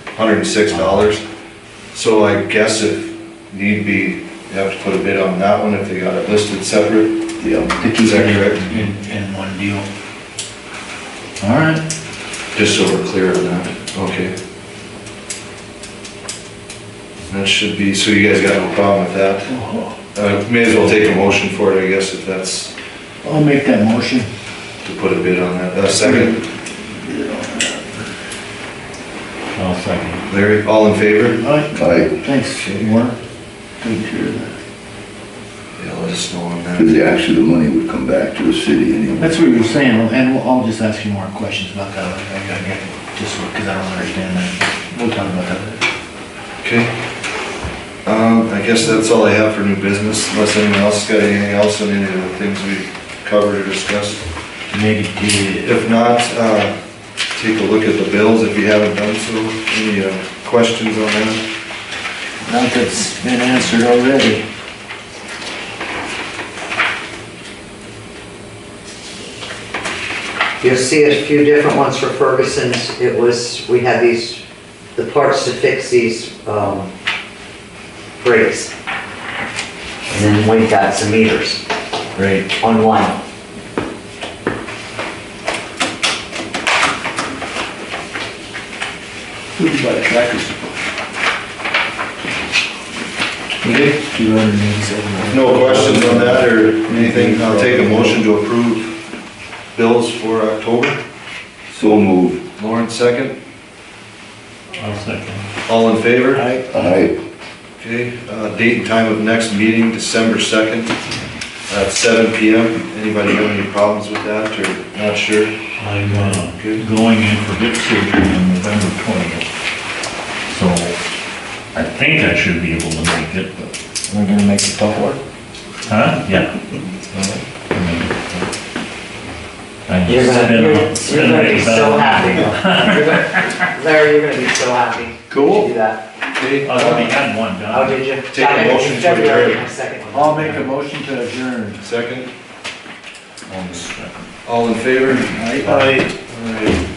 Hundred and six dollars. So I guess if need be, you have to put a bid on that one if they got it listed separate. Yeah. To keep it. in, in one deal. All right. Just so we're clear on that, okay. That should be, so you guys got no problem with that? Uh, may as well take a motion for it, I guess, if that's, I'll make that motion. to put a bid on that. A second, I'll second. Larry, all in favor? All right, I, thanks, Warner. Take care of that. Yeah, let us know on because that. the actually the money would come back to the city anyway. That's what you were saying, and we'll- I'll just ask you more questions about that, I gotta get, just because I don't understand that. We'll talk about that. Okay. Um, I guess that's all I have for new business, unless anyone else got anything else on any of the things we covered or discussed. Maybe did, If not, uh, take a look at the bills if you haven't done so. Any, uh, questions on that? Not that's been answered already. You'll see a few different ones for Ferguson's. It was, we had these, the parts to fix these um, brakes. And then we got some meters right, on one. Who'd you buy the tractors from? Two hundred and eighty-seven. No questions on that or anything? I'll take a motion to approve bills for October. So moved. Lauren, second. I'll second. All in favor? Aye. I, Okay, uh, date and time of next meeting, December 2nd, at seven PM. Anybody have any problems with that or not sure? I'm, uh, going in for hip surgery on November twentieth. So I think I should be able to make it, but, We're gonna make the tough work. huh? Yeah. I mean, I You're just gonna, spin- you're spin you're gonna be right so back. happy. You're gonna- Larry, you're gonna be so happy. Cool. You do that. Okay, I already had one done. How did you? Take a motion to February, adjourn. my second one. I'll make a motion to adjourn. second. On the second. All in favor? Aye. All right,